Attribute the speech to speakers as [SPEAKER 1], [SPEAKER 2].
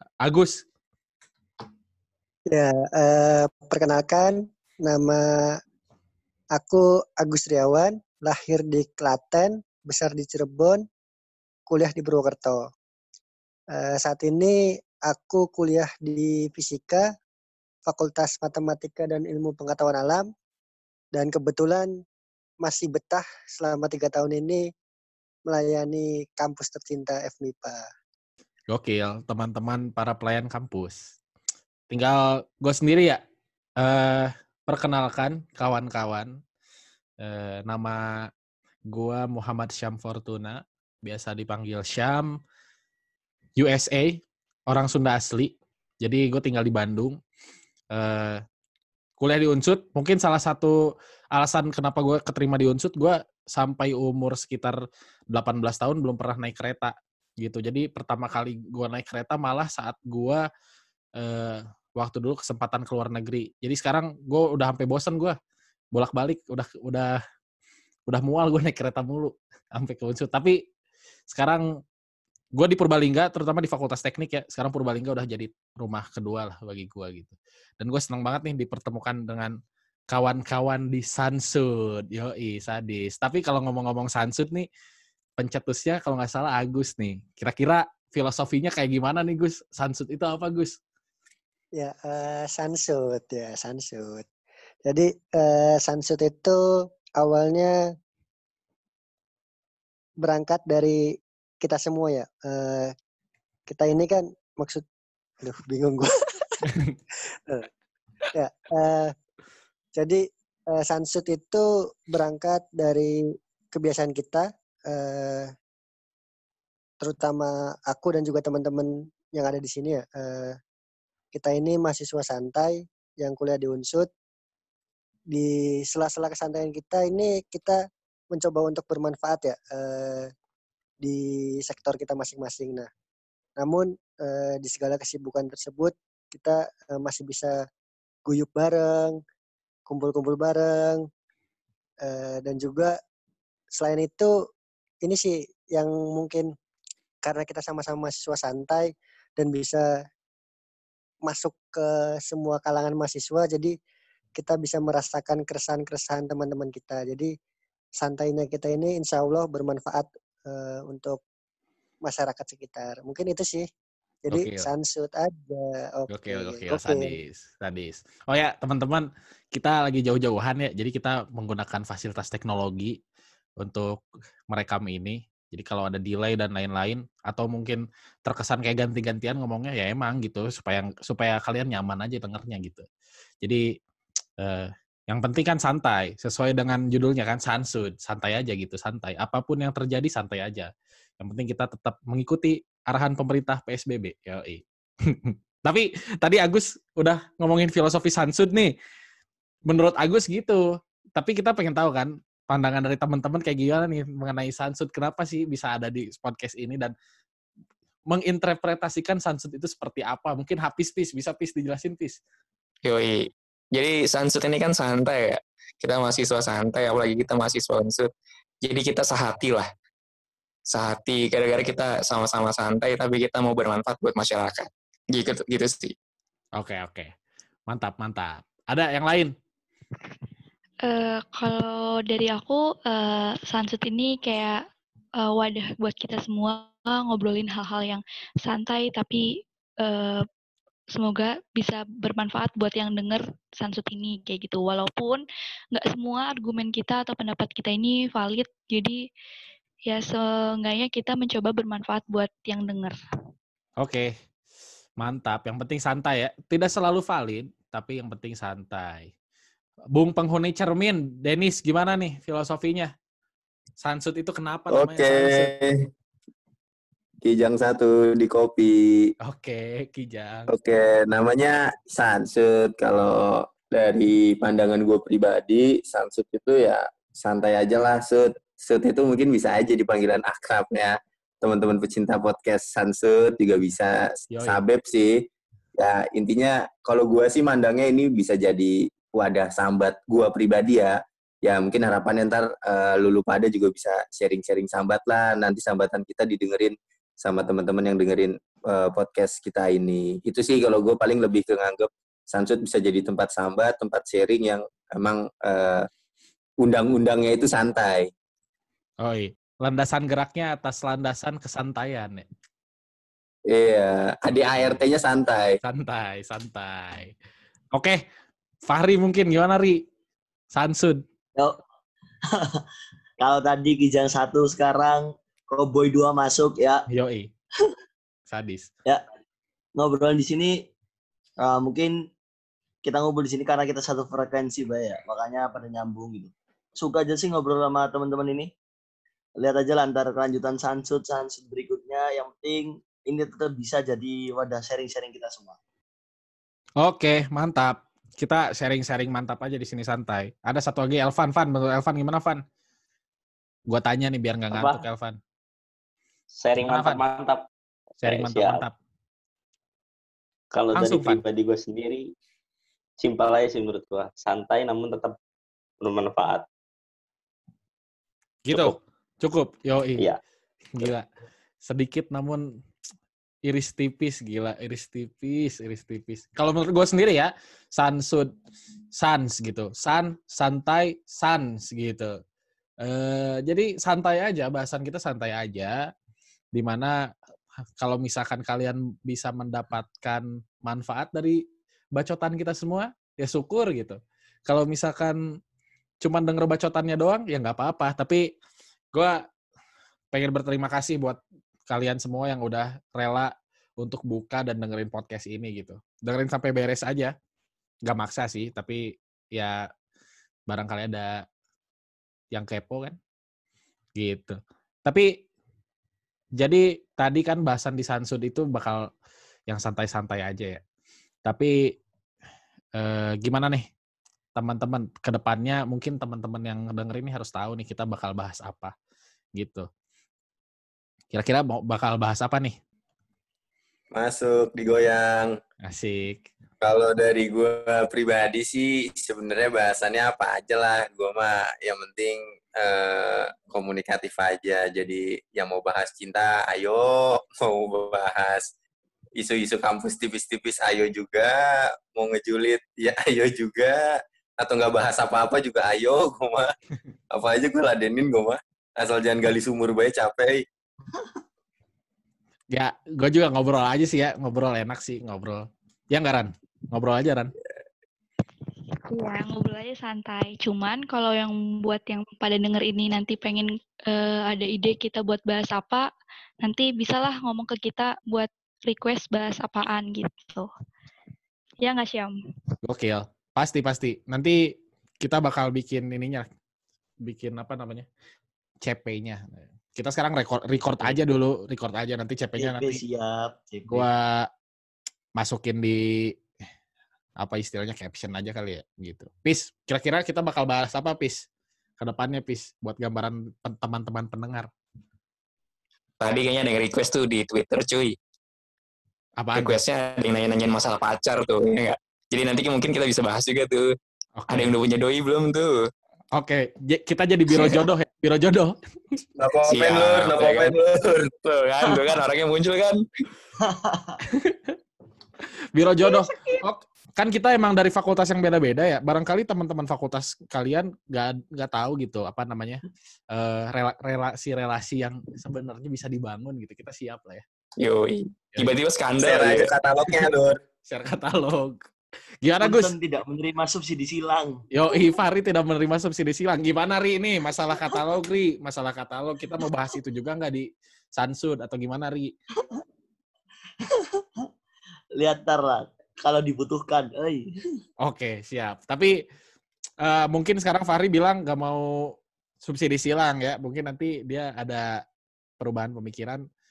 [SPEAKER 1] Agus.
[SPEAKER 2] Ya, eh, perkenalkan nama aku Agus Riawan, lahir di Klaten, besar di Cirebon, kuliah di Purwokerto. Eh, saat ini aku kuliah di Fisika, Fakultas Matematika dan Ilmu Pengetahuan Alam, dan kebetulan masih betah selama tiga tahun ini melayani kampus tercinta FMIPA.
[SPEAKER 1] Gokil, teman-teman para pelayan kampus. Tinggal gue sendiri ya. Eh, perkenalkan kawan-kawan. Eh, nama gue Muhammad Syam Fortuna. Biasa dipanggil Syam. USA. Orang Sunda asli. Jadi gue tinggal di Bandung. Eh, kuliah di Unsut. Mungkin salah satu alasan kenapa gue keterima di Unsut, gue sampai umur sekitar 18 tahun belum pernah naik kereta gitu. Jadi pertama kali gue naik kereta malah saat gue eh, waktu dulu kesempatan ke luar negeri. Jadi sekarang gue udah sampai bosen gue bolak-balik, udah udah udah mual gue naik kereta mulu sampai ke Unsur. Tapi sekarang gue di Purbalingga, terutama di Fakultas Teknik ya. Sekarang Purbalingga udah jadi rumah kedua lah bagi gue gitu. Dan gue seneng banget nih dipertemukan dengan kawan-kawan di Sansud. Yoi, sadis. Tapi kalau ngomong-ngomong Sansud nih, pencetusnya kalau nggak salah Agus nih. Kira-kira filosofinya kayak gimana nih Gus? Sansud itu apa Gus?
[SPEAKER 2] Ya, eh, Sansut ya, Sansut. Jadi eh, Sansut itu awalnya berangkat dari kita semua ya. Eh, kita ini kan maksud, aduh bingung gue. ya, eh, jadi eh, Sansut itu berangkat dari kebiasaan kita, eh, terutama aku dan juga teman-teman yang ada di sini ya. eh, kita ini mahasiswa santai yang kuliah di Unsut. Di sela-sela kesantaian kita ini kita mencoba untuk bermanfaat ya eh, di sektor kita masing-masing. Nah, namun eh, di segala kesibukan tersebut kita eh, masih bisa guyup bareng, kumpul-kumpul bareng, eh, dan juga selain itu ini sih yang mungkin karena kita sama-sama mahasiswa santai dan bisa masuk ke semua kalangan mahasiswa jadi kita bisa merasakan keresahan-keresahan teman-teman kita jadi santainya kita ini insya Allah bermanfaat eh, untuk masyarakat sekitar mungkin itu sih jadi
[SPEAKER 1] Gokil.
[SPEAKER 2] sansut aja oke
[SPEAKER 1] gokil,
[SPEAKER 2] Oke.
[SPEAKER 1] sadis, sadis. Oh ya, teman-teman, kita lagi jauh-jauhan ya, jadi kita menggunakan fasilitas teknologi untuk merekam ini. Jadi kalau ada delay dan lain-lain, atau mungkin terkesan kayak ganti-gantian ngomongnya, ya emang gitu, supaya supaya kalian nyaman aja dengernya gitu. Jadi eh, yang penting kan santai, sesuai dengan judulnya kan sansud, santai aja gitu, santai. Apa pun yang terjadi santai aja. Yang penting kita tetap mengikuti arahan pemerintah PSBB. Yoi. Tapi tadi Agus udah ngomongin filosofi Sansud nih. Menurut Agus gitu. Tapi kita pengen tahu kan pandangan dari teman-teman kayak gimana nih mengenai Sansud. Kenapa sih bisa ada di podcast ini dan menginterpretasikan Sansud itu seperti apa? Mungkin Hafiz Pis, bisa Pis dijelasin Pis.
[SPEAKER 3] Yoi. Jadi Sansut ini kan santai ya. Kita mahasiswa santai, apalagi kita mahasiswa unsut. Jadi kita sehati lah. Sehati, gara-gara kita sama-sama santai, tapi kita mau bermanfaat buat masyarakat. Gitu, gitu sih.
[SPEAKER 1] Oke, oke. Mantap, mantap. Ada yang lain?
[SPEAKER 4] Eh, kalau dari aku, eh, Sansut ini kayak eh, wadah buat kita semua ngobrolin hal-hal yang santai tapi eh, semoga bisa bermanfaat buat yang denger Sansut ini kayak gitu. Walaupun nggak semua argumen kita atau pendapat kita ini valid, jadi ya seenggaknya kita mencoba bermanfaat buat yang denger.
[SPEAKER 1] Oke. Mantap. Yang penting santai ya. Tidak selalu valid, tapi yang penting santai. Bung penghuni cermin, Denis gimana nih filosofinya? Sansut itu kenapa namanya
[SPEAKER 5] Oke.
[SPEAKER 1] Sansut?
[SPEAKER 5] Kijang satu di kopi.
[SPEAKER 1] Oke, Kijang.
[SPEAKER 5] Oke, namanya Sansut. Kalau dari pandangan gue pribadi, Sansut itu ya santai aja lah, Sut. Sut itu mungkin bisa aja dipanggilan akrab ya. Teman-teman pecinta podcast Sansut juga bisa
[SPEAKER 1] Yoi.
[SPEAKER 5] Sabep sih. Ya, intinya kalau gue sih mandangnya ini bisa jadi wadah sambat gue pribadi ya. Ya mungkin harapannya ntar eh, lulu pada juga bisa sharing-sharing sambat lah. Nanti sambatan kita didengerin sama teman-teman yang dengerin eh, podcast kita ini. Itu sih kalau gue paling lebih ke nganggep Sansut bisa jadi tempat sambat, tempat sharing yang emang eh, undang-undangnya itu santai.
[SPEAKER 1] Oi, landasan geraknya atas landasan kesantaian ya.
[SPEAKER 5] Iya, di ART-nya santai.
[SPEAKER 1] Santai, santai. Oke, Fahri mungkin gimana Ri? Sansud.
[SPEAKER 6] Yo. Kalau tadi Kijang satu sekarang Cowboy 2 masuk ya.
[SPEAKER 1] Yoi. Sadis.
[SPEAKER 6] Ngobrol di sini eh, mungkin kita ngobrol di sini karena kita satu frekuensi, Bay ya. Makanya pada nyambung gitu. Suka aja sih ngobrol sama teman-teman ini. Lihat aja lah ntar kelanjutan Sansut, Sansut berikutnya. Yang penting ini tetap bisa jadi wadah sharing-sharing kita semua.
[SPEAKER 1] Oke, mantap. Kita sharing-sharing mantap aja di sini santai. Ada satu lagi Elvan, Van. Menurut Elvan gimana, Van? Gua tanya nih biar nggak ngantuk, Elvan.
[SPEAKER 7] Sharing mantap-mantap.
[SPEAKER 1] Sharing
[SPEAKER 7] Eh,
[SPEAKER 1] mantap-mantap.
[SPEAKER 7] Kalau dari pribadi gue sendiri, simpel aja sih menurut gue. Santai namun tetap bermanfaat.
[SPEAKER 1] Gitu. Cukup. Yoi.
[SPEAKER 7] Iya.
[SPEAKER 1] Gila. Sedikit namun iris tipis, gila. Iris tipis, iris tipis. Kalau menurut gue sendiri ya, sansud, sans gitu. San, santai, sans gitu. Eh, jadi santai aja, bahasan kita santai aja. Di mana kalau misalkan kalian bisa mendapatkan manfaat dari bacotan kita semua, ya syukur gitu. Kalau misalkan cuma denger bacotannya doang, ya nggak apa-apa. Tapi gue pengen berterima kasih buat kalian semua yang udah rela untuk buka dan dengerin podcast ini gitu. Dengerin sampai beres aja. Gak maksa sih, tapi ya barangkali ada yang kepo kan. Gitu. Tapi jadi tadi kan bahasan di Sansud itu bakal yang santai-santai aja ya. Tapi eh, gimana nih teman-teman ke depannya mungkin teman-teman yang denger ini harus tahu nih kita bakal bahas apa gitu. Kira-kira mau bakal bahas apa nih?
[SPEAKER 5] Masuk digoyang.
[SPEAKER 1] Asik.
[SPEAKER 5] Kalau dari gue pribadi sih sebenarnya bahasannya apa aja lah. Gue mah yang penting eh, komunikatif aja. Jadi yang mau bahas cinta, ayo. Mau bahas isu-isu kampus tipis-tipis, ayo juga. Mau ngejulit, ya ayo juga. Atau nggak bahas apa-apa juga ayo. Gue mah apa aja gue ladenin gue mah. Asal jangan gali sumur bae capek.
[SPEAKER 1] Ya, gue juga ngobrol aja sih ya. Ngobrol enak sih, ngobrol. Ya nggak, Ran? Ngobrol aja, Ran.
[SPEAKER 4] Iya, ngobrol aja santai. Cuman kalau yang buat yang pada denger ini nanti pengen eh, ada ide kita buat bahas apa, nanti bisalah ngomong ke kita buat request bahas apaan gitu. Ya nggak Syam?
[SPEAKER 1] Gokil. Pasti, pasti. Nanti kita bakal bikin ininya. Bikin apa namanya? CP-nya. Kita sekarang record, record aja dulu. Record aja. Nanti CP-nya
[SPEAKER 6] CP
[SPEAKER 1] nanti
[SPEAKER 6] siap. CP.
[SPEAKER 1] gua masukin di apa istilahnya caption aja kali ya gitu. Pis, kira-kira kita bakal bahas apa Pis? Ke depannya Pis buat gambaran teman-teman pendengar.
[SPEAKER 3] Tadi kayaknya ada yang request tuh di Twitter cuy.
[SPEAKER 1] Tuh?
[SPEAKER 3] Requestnya ada yang nanya-nanyain masalah pacar tuh. ya nggak? Jadi nanti mungkin kita bisa bahas juga tuh.
[SPEAKER 1] Oke.
[SPEAKER 3] Ada yang udah punya doi belum tuh?
[SPEAKER 1] Oke, j- kita jadi biro jodoh ya, biro jodoh.
[SPEAKER 5] No comment
[SPEAKER 3] Siap,
[SPEAKER 5] lur, no
[SPEAKER 3] ya
[SPEAKER 5] lur.
[SPEAKER 3] Tuh kan, tuh kan orangnya muncul kan.
[SPEAKER 1] Biro jodoh. Oke, kan kita emang dari fakultas yang beda-beda ya. Barangkali teman-teman fakultas kalian nggak nggak tahu gitu apa namanya eh, rela- relasi-relasi yang sebenarnya bisa dibangun gitu. Kita siap lah ya.
[SPEAKER 3] Yoi. Tiba-tiba skandal
[SPEAKER 5] Share aja
[SPEAKER 3] ya.
[SPEAKER 5] katalognya, Dur.
[SPEAKER 1] Share katalog. Gimana Gus?
[SPEAKER 6] Tidak menerima subsidi silang.
[SPEAKER 1] Yo, Fahri tidak menerima subsidi silang. Gimana Ri ini masalah katalog Ri? Masalah katalog kita mau bahas itu juga nggak di Sansud atau gimana Ri?
[SPEAKER 6] Lihat tar lah. Kalau dibutuhkan.
[SPEAKER 1] Oke, siap. Tapi eh, mungkin sekarang Fahri bilang nggak mau subsidi silang ya. Mungkin nanti dia ada perubahan pemikiran.